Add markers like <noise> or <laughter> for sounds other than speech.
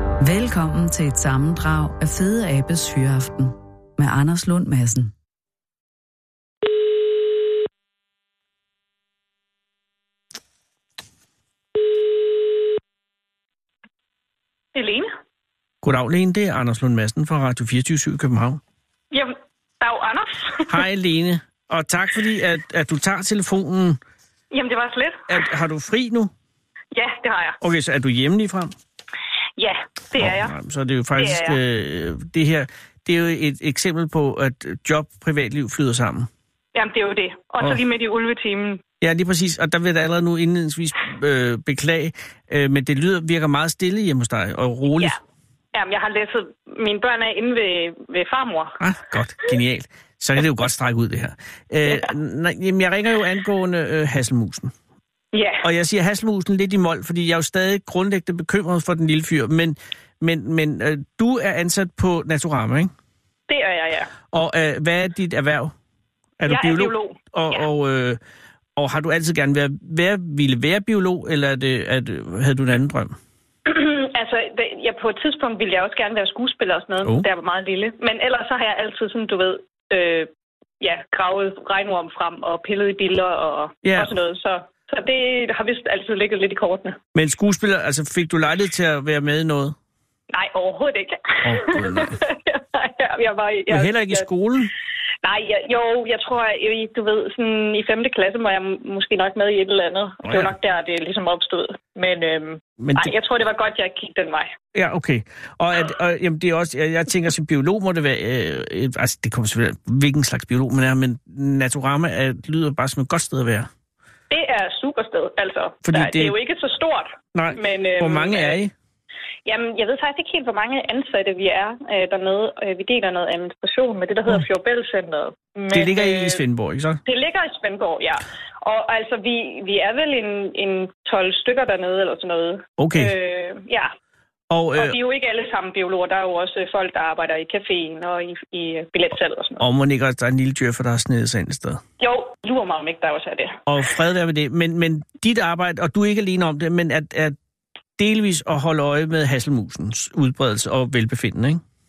Velkommen til et sammendrag af Fede Abes Hyreaften med Anders Lund Madsen. Helene? Goddag, Lene. Det er Anders Lund Madsen fra Radio 24 i København. Jamen, dag Anders. <laughs> Hej, Lene. Og tak fordi, at, at du tager telefonen. Jamen, det var slet. Er, har du fri nu? Ja, det har jeg. Okay, så er du hjemme lige frem? Ja, det er jeg. Så er det jo faktisk... Det øh, det her, det er jo et eksempel på, at job og privatliv flyder sammen. Jamen, det er jo det. Og så Åh. lige midt i ulvetimen. Ja, lige præcis. Og der vil jeg da allerede nu indledningsvis øh, beklage, øh, men det lyder virker meget stille hjemme hos dig og roligt. Ja. Jamen, jeg har læsset mine børn af inde ved, ved farmor. Ah, godt. Genialt. Så kan det jo godt strække ud, det her. Øh, nej, jamen, jeg ringer jo angående øh, Hasselmusen. Ja, Og jeg siger Hasselmusen lidt i mål, fordi jeg er jo stadig grundlæggende bekymret for den lille fyr. Men, men, men øh, du er ansat på Naturama, ikke? det er jeg, ja. <clears throat> Og øh, hvad er dit erhverv? Er Jeg er biolog, Og, ja. og, øh, og har du altid gerne været, være, ville være biolog, eller er det, er det, havde du en anden drøm? altså, det, ja, på et tidspunkt ville jeg også gerne være skuespiller og sådan noget, Oh. oh. da jeg var meget lille. Men ellers så har jeg altid, sådan du ved, øh, ja, gravet regnorm frem og pillet i biller og, Ja. yeah. og sådan noget. Så, så det har vist altid ligget lidt i kortene. Men skuespiller, altså fik du lejlighed til at være med i noget? Nej, overhovedet ikke. Åh, gud, nej. jeg, <laughs> jeg var, jeg, Du er heller ikke i jeg, skolen? Nej, jeg, jo, jeg tror, at i, du ved, sådan, i 5. klasse var jeg m- måske nok med i et eller andet. Nå Det var ja. nok der, det ligesom opstod. Men, øhm, Men nej, det- jeg tror, det var godt, jeg ikke gik den vej. Ja, okay. Og, at, og jamen, det er også, jeg, jeg tænker, som biolog må det være, øh, et- altså det kommer selvfølgelig, an på, hvilken slags biolog man er, men Naturama er, lyder bare som et godt sted at være. Det er et super sted, altså. Fordi der, det... det det- er jo ikke så stort. Nej, Men, øhm, hvor mange er øh, I? Jamen, jeg ved faktisk ikke helt, hvor mange ansatte vi er øh, dernede. Øh, Vi deler noget administration med det, der hedder Fjordbæltcenteret. Det ligger i øh, Svendborg, ikke så? Det ligger i Svendborg, ja. Og altså, vi, vi er vel en, en 12 stykker dernede, eller sådan noget. Okay. Øh, ja, Og, og øh, vi er jo ikke alle sammen biologer. Der er jo også øh, folk, der arbejder i caféen og i, i billetsalg og sådan noget. og må ikke også, der er en lille dyr, for der har snedet sig ind et sted. Jo, lurer mig om ikke, der også er det. Og fred være med det. Men, men dit arbejde, og du er ikke alene om det, men at, at delvis at holde øje med hasselmusens udbredelse og velbefindende, ikke?